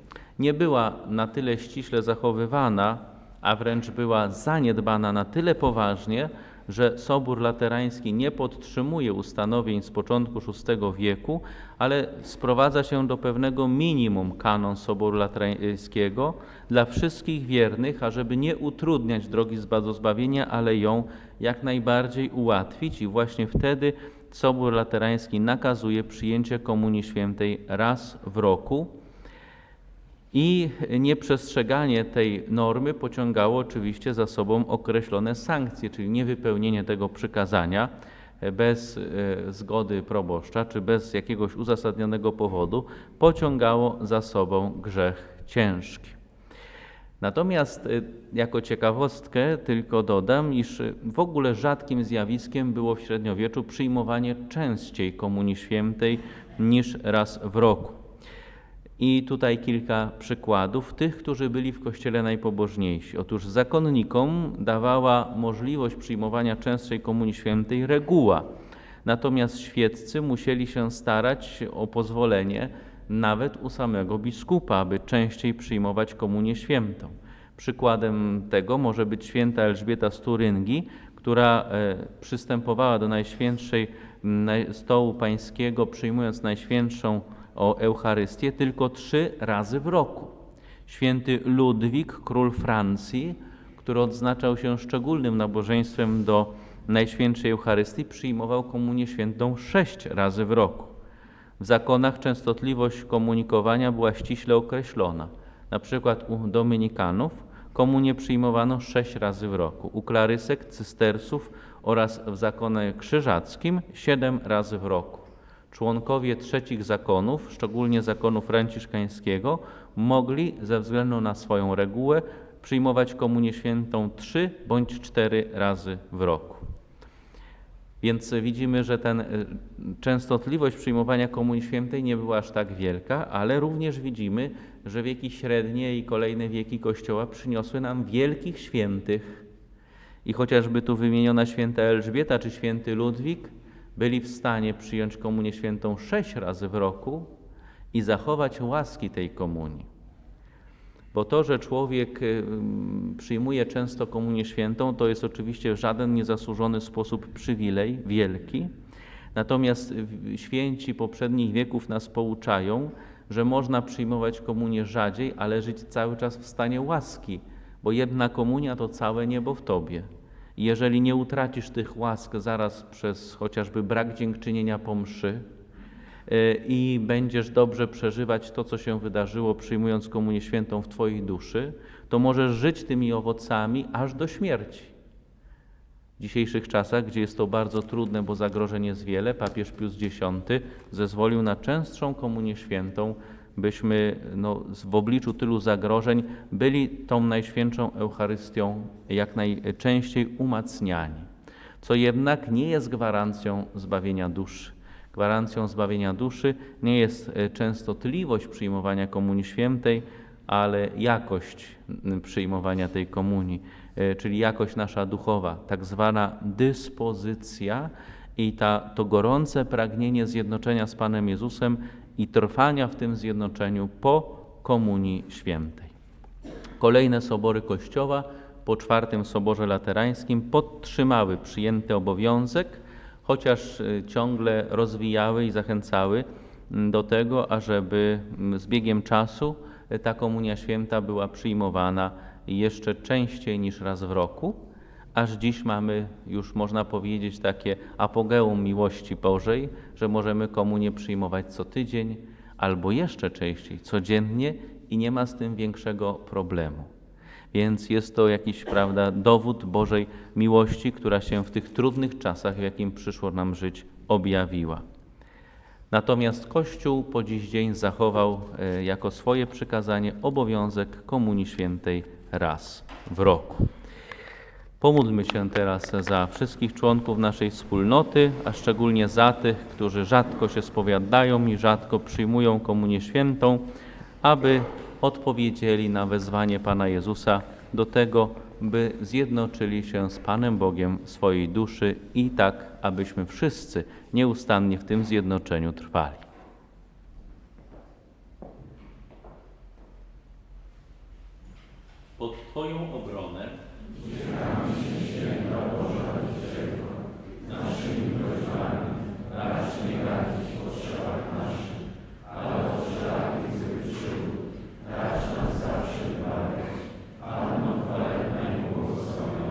nie była na tyle ściśle zachowywana, a wręcz była zaniedbana na tyle poważnie, że Sobór Laterański nie podtrzymuje ustanowień z początku VI wieku, ale sprowadza się do pewnego minimum kanon Soboru Laterańskiego dla wszystkich wiernych, ażeby nie utrudniać drogi do zbawienia, ale ją jak najbardziej ułatwić i właśnie wtedy Sobór Laterański nakazuje przyjęcie Komunii Świętej raz w roku. I nieprzestrzeganie tej normy pociągało oczywiście za sobą określone sankcje, czyli niewypełnienie tego przykazania bez e, zgody proboszcza czy bez jakiegoś uzasadnionego powodu pociągało za sobą grzech ciężki. Natomiast y, jako ciekawostkę tylko dodam, iż w ogóle rzadkim zjawiskiem było w średniowieczu przyjmowanie częściej Komunii Świętej niż raz w roku. I tutaj kilka przykładów tych, którzy byli w kościele najpobożniejsi. Otóż zakonnikom dawała możliwość przyjmowania częstszej Komunii Świętej reguła, natomiast świeccy musieli się starać o pozwolenie nawet u samego biskupa, aby częściej przyjmować Komunię Świętą. Przykładem tego może być święta Elżbieta z Turyngi, która e, przystępowała do Najświętszej stołu pańskiego, przyjmując Najświętszą o Eucharystię tylko trzy razy w roku. Święty Ludwik, król Francji, który odznaczał się szczególnym nabożeństwem do Najświętszej Eucharystii, przyjmował Komunię Świętą sześć razy w roku. W zakonach częstotliwość komunikowania była ściśle określona. Na przykład u Dominikanów komunię przyjmowano sześć razy w roku, u klarysek, cystersów oraz w zakonie krzyżackim siedem razy w roku. Członkowie trzecich zakonów, szczególnie zakonu franciszkańskiego, mogli ze względu na swoją regułę przyjmować komunię świętą trzy bądź cztery razy w roku. Więc widzimy, że ten y, częstotliwość przyjmowania Komunii Świętej nie była aż tak wielka, ale również widzimy, że wieki średnie i kolejne wieki Kościoła przyniosły nam wielkich świętych. I chociażby tu wymieniona święta Elżbieta czy święty Ludwik byli w stanie przyjąć Komunię Świętą sześć razy w roku i zachować łaski tej komunii. Bo to, że człowiek y, mm, przyjmuje często komunię świętą, to jest oczywiście w żaden niezasłużony sposób przywilej wielki. Natomiast święci poprzednich wieków nas pouczają, że można przyjmować komunię rzadziej, ale żyć cały czas w stanie łaski, bo jedna komunia to całe niebo w tobie. Jeżeli nie utracisz tych łask zaraz przez chociażby brak dziękczynienia po mszy, y, i będziesz dobrze przeżywać to, co się wydarzyło, przyjmując Komunię Świętą w Twojej duszy, to możesz żyć tymi owocami aż do śmierci. W dzisiejszych czasach, gdzie jest to bardzo trudne, bo zagrożeń jest wiele, papież Pius X zezwolił na częstszą Komunię Świętą, byśmy no, w obliczu tylu zagrożeń byli tą Najświętszą Eucharystią jak najczęściej umacniani, co jednak nie jest gwarancją zbawienia duszy. Gwarancją zbawienia duszy nie jest e, częstotliwość przyjmowania Komunii Świętej, ale jakość przyjmowania tej komunii, e, czyli jakość nasza duchowa, tak zwana dyspozycja i ta, to gorące pragnienie zjednoczenia z Panem Jezusem i trwania w tym zjednoczeniu po Komunii Świętej. Kolejne sobory Kościoła po czwartym Soborze Laterańskim podtrzymały przyjęty obowiązek, chociaż y, ciągle rozwijały i zachęcały mm, do tego, ażeby mm, z biegiem czasu y, ta Komunia Święta była przyjmowana jeszcze częściej niż raz w roku, aż dziś mamy już można powiedzieć takie apogeum miłości Bożej, że możemy komunię przyjmować co tydzień albo jeszcze częściej, codziennie i nie ma z tym większego problemu. Więc jest to jakiś, prawda, dowód Bożej miłości, która się w tych trudnych czasach, w jakim przyszło nam żyć, objawiła. Natomiast Kościół po dziś dzień zachował e, jako swoje przykazanie obowiązek Komunii Świętej raz w roku. Pomódlmy się teraz za wszystkich członków naszej wspólnoty, a szczególnie za tych, którzy rzadko się spowiadają i rzadko przyjmują Komunię Świętą, aby odpowiedzieli na wezwanie Pana Jezusa do tego, by zjednoczyli się z Panem Bogiem swojej duszy i tak, abyśmy wszyscy nieustannie w tym zjednoczeniu trwali. Pod Twoją obronę